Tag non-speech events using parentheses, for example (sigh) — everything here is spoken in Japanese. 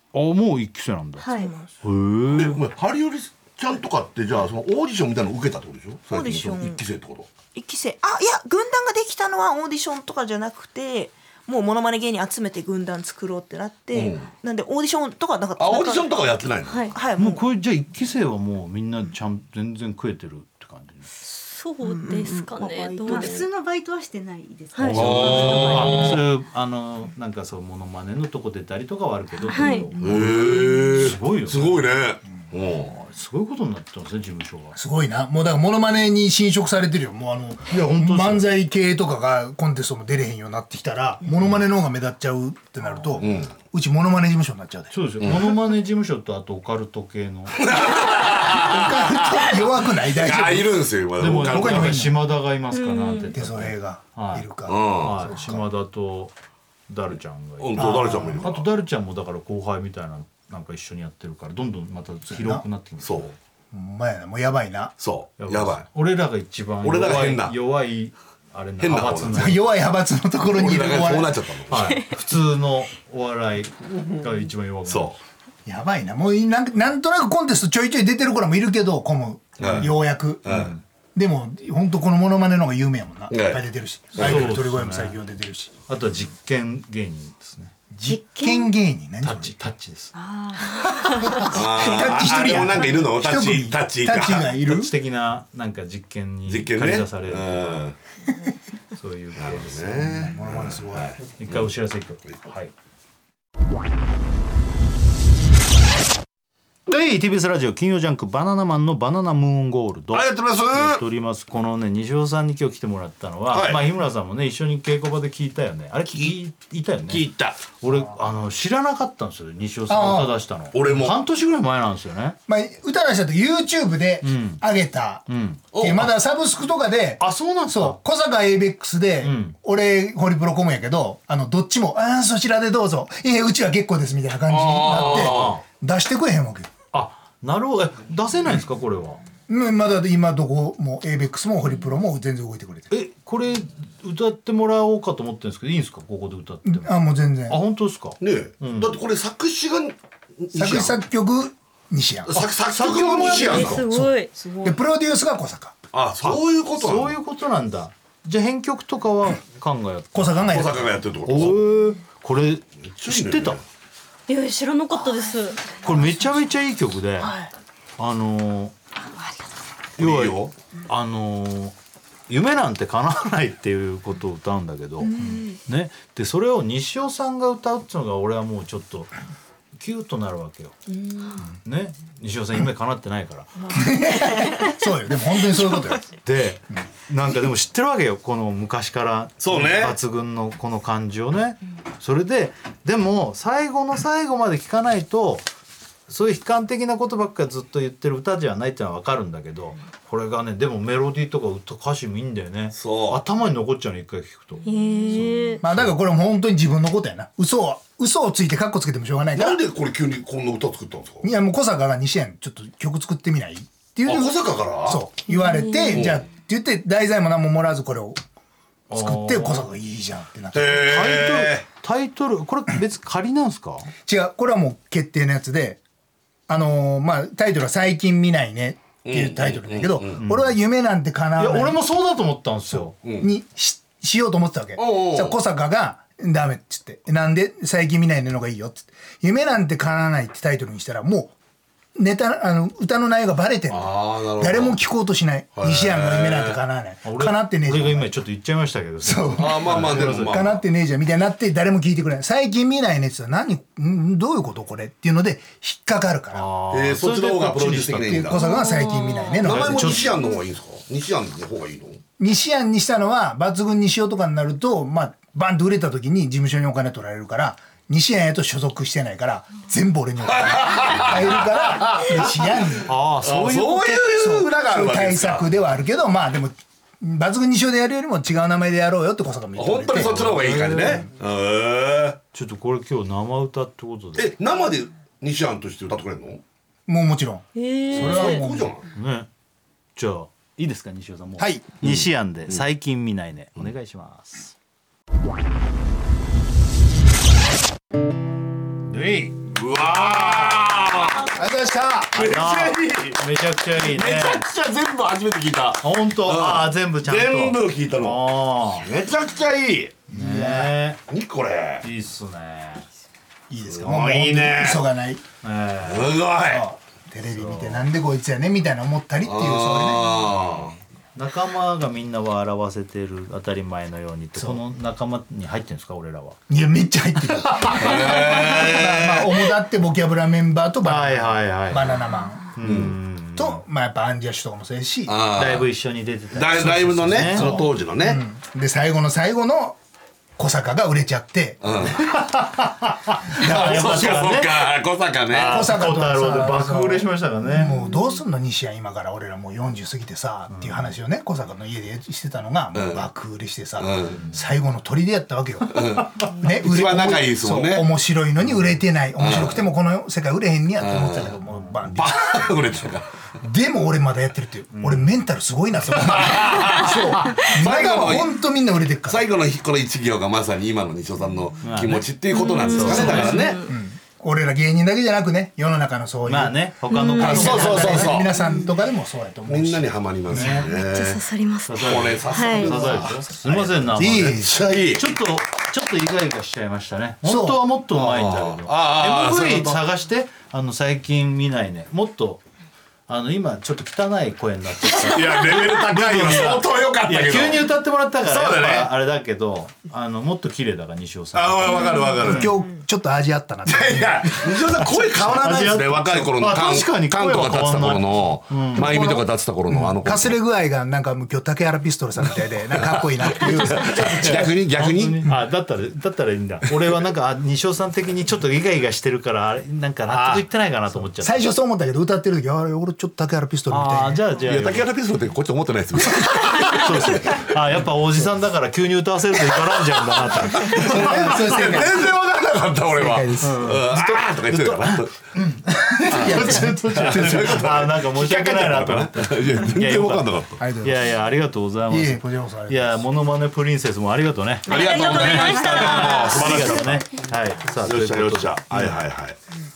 あもう1期生なんだ、はいへええごめんハリオリちゃんとかってじゃあそのオーディションみたいなの受けたってことでしょ最オーディ近シそョンの一期生ってこと一期生あいや軍団ができたのはオーディションとかじゃなくてもうモノマネ芸人集めて軍団作ろうってなって、うんなんでオーディションとかなんかあオーディションとかはやってないのはいはいももううこれじゃあ1期生はもうみんなちゃん全然食えてるって感じねそうですかねどまうあで普す通のバイトはしてないですはいあそれあのなんかそうモノマネのとこ出たりとかはあるけど、はいってうへえすごいよねすごいねうんすごいことになってますね事務所がすごいなもうだからモノマネに侵食されてるよもうあの本当ですよ漫才系とかがコンテストも出れへんようになってきたら、モノマネの方が目立っちゃうってなると、うちモノマネ事務所になっちゃうでそうですよ、モノマネ事務所とあとオカルト系 (laughs) の弱くない大あい丈るんですよ今でも他に僕には島田がいますかなんて言っ夫でたそれがいるか、うはい島田とダルちゃんがいんるそう誰ちゃんもいるかあらとダルちゃんもだから後輩みたいななんか一緒にやってるからどんどんまた広くなってきますそうほんまやなもうやばいなそうやばい俺らが一番俺らが弱変ない弱いあれな変な方派閥ななん弱い派閥のところにい俺るらがこうなっちゃったの (laughs) はい、普通のお笑いが一番弱くなるそやばいなもうなんなんとなくコンテストちょいちょい出てる子らもいるけどコム、ようやく、でも本当このモノマネの方が有名やもんな、ええいっぱい出てるしそうアイドそうですルね鳥越も最近は出てるしあとは実験芸人ですね実験芸人ねタッチタッチですあーあでもなんかいるのタッチタッチかタッチ的ななんか実験に実験ね駆り出されるとかそういうことですねモノマネすごい一回お知らせ一曲はいはい、TBS ラジオ金曜ジャンク「バナナマンのバナナムーンゴールド」ありがとうございますやっておりますこのね西尾さんに今日来てもらったのは、はいまあ、日村さんもね一緒に稽古場で聞いたよねあれ聞いたよね聞いた俺あの知らなかったんですよ西尾さんが歌出したの俺も半年ぐらい前なんですよねまあ歌出したと YouTube でうん上げた、うんでまだサブスクとかであそうなんそう小坂 ABEX で、俺ホリプロコムやけどあのどっちも「あーそちらでどうぞいえうちは結構です」みたいな感じになって出してくれへんわけよあなるほどえ出せないんですかこれはうんまだ今どこも ABEX もホリプロも全然動いてくれてえこれ歌ってもらおうかと思ってるんですけどいいんですかここで歌ってもあもう全然あ本当ですかねえだってこれ作詞が作詞作曲西山作作作曲も西やんかごいでプロデュースが小坂あそういうことなそういうことなんだじゃあ編曲とかはカンがやって小坂がや小る坂がやってるってこおとーこれ知ってたいや知らなかったですこれめちゃめちゃいい曲で、あのー要はあのー夢なんて叶わないっていうことを歌うんだけど、ね、でそれを西尾さんが歌うっていうのが俺はもうちょっとキューとなるわけよ。ね、西尾さん夢叶ってないから。そうよでも本当にそういうことよで、なんかでも知ってるわけよこの昔からそうね抜群のこの感じをね、それででも最後の最後まで聞かないとそういう悲観的なことばっかりずっと言ってる歌じゃないってのは分かるんだけどこれがねでもメロディーとか歌歌詞もいいんだよねそう頭に残っちゃうの一回聞くと。へえまあだからこれも本当に自分のことやな嘘を嘘をついてカッコつけてもしょうがないかならんでこれ急にこんな歌作ったんですかいやもう小坂が西山ちょっと曲作ってみないっていうあ小坂からそう言われうてんじゃあって言って題材も何ももらわずこれを作って小坂がいいじゃんってなってタイトルへえタイトルこれ別に仮なんですか違うこれはもう決定のやつであのーまあタイトルは「最近見ないね」っていうタイトルだけど俺は夢なんて叶いやわな俺いもそうだと思ったんですよ。にししようと思ってたわけおうおうさ小坂が「ダメ」っつって「なんで最近見ないねのがいいよ」っつって「夢なんて叶わない」ってタイトルにしたらもうネタあの歌の内容がバレてるあーなるほど誰も聞こうとしない西山の夢なんて叶わない叶ってねえじゃ俺んが今ちょっと言っちゃいましたけど。そうあまあまあでもまかあなってねえじゃんみたいになって誰も聞いてくれない最近見ないねっつったら何んどういうことこれっていうので引っかかるからあーえーそっちの方がプロデュース的それなでいっいんていうだ小坂が最近見ないねの名前も西安の方がいいんですか西安の方がいいの西安にしたのは抜群にしようとかになるとまあバンと売れた時に事務所にお金取られるから西安へと所属してないから全部俺にお金入るから西安にああそういうことそういう裏があそうるいうわけで対すか策ではあるけどまあでも抜群にしようでやるよりも違う名前でやろうよって小坂も言ってく本れて当にそっちの方がいい感じねへえちょっとこれ今日生歌ってことでえ生で西安として歌ってくれるのもうもちろんへえそれはこもううじゃないねじゃあいいですか西尾さんもうはい西安で最近見ないね、お願いしますでいいうわありがとうございましたーめっちゃいいめちゃくちゃいいねめちゃくちゃ全部初めて聞いたあ本当ああ全部ちゃんと全部聞いたのあめちゃくちゃいいあね何これえいいっすねいいですかごいもう本当にね嘘がないすごいテレビ見てなんでこいつやねみたいな思ったりっていうそういうねあ仲間がみんなを表せてる当たり前のようにってこの仲間に入ってるんですか俺らはいやめっちゃ (laughs) 入ってる。まあ主だってボキャブラメンバーとバナナ,、はいはいバナナマンと、まあやっぱアンジャッシュとかもそうやし、あライブ一緒に出てたりライライブのねその当時のねで最後の最後の小坂が売れちゃって、 (laughs) うんだからやっそうぱかそうか小坂ね小坂と小か太郎でさ爆売れしましたからねもうどうすんの西矢今から俺らもう40過ぎてさ、っていう話をね小坂の家でしてたのがもう爆売れしてさ、最後の砦やったわけよ。 (laughs) ね売れ一番仲いいですもんねそう面白いのに売れてない面白くてもこの世界売れへんにやって思ってたけど、もうバンってバーン売れてるからでも俺まだやってるっていう、俺メンタルすごいなって思ったそうま最だ後のほんとみんな売れてるから最後のこの一行がまさに今の西尾さんの気持ちっていうことなんですかねだからね俺ら芸人だけじゃなくね世の中のそういうまあね他の関係者うんそうそうそうそう皆さんとかでもそうやと思うみんなにはまりますよね。めっちゃ刺さります。これ刺さるわ。刺さるでしょすみませんな。いいもうねめっちゃいいちょっとちょっと意外がしちゃいましたね。本当はもっとうまいんだけど。あーあーそうい MV うこと探してあの最近見ないね。もっとあの今ちょっと汚い声になってきた。いやレベル高いよ部分が相当良かったけどいや急に歌ってもらったからそうだねやっぱあれだけど、あのもっと綺麗だから西尾さん。あわわかるわかる今日ちょっと味あったなっていや西尾さん声変わらないですね若い頃のあ感確かに感とか立ってた頃のうん前見とか立ってた頃のあの子かすれ具合がなんかもう今日竹原ピストルさんみたいでなんかかっこいいなっていう (laughs) 逆に逆にあだったらだったらいいんだ俺はなんかあ西尾さん的にちょっとイガイガしてるからあれなんか納得いってないかなと思っちゃった最初そう思ったけど歌ってる時あれ俺ちょっと竹原ピストルみたいあなーじゃあじゃあいや、竹原ピストルってこっち思ってないですよ。そうですねあやっぱおじさんだから急に歌わせるといからんじゃうんだなと思って (laughs) そうそう全然わからなかった俺は。うんあーとか言ってたから。 (laughs) あなんか申し訳ないなと思っていや、全然わかんなかった。ありがというございやいやありがとうございまますいえいすえこちらこそあいりがやモノマネプリンセスもありがとうねありがとうございました。素晴らしかっねはいさあた。といよっうしこゃよとっしゃ。はいはいはい。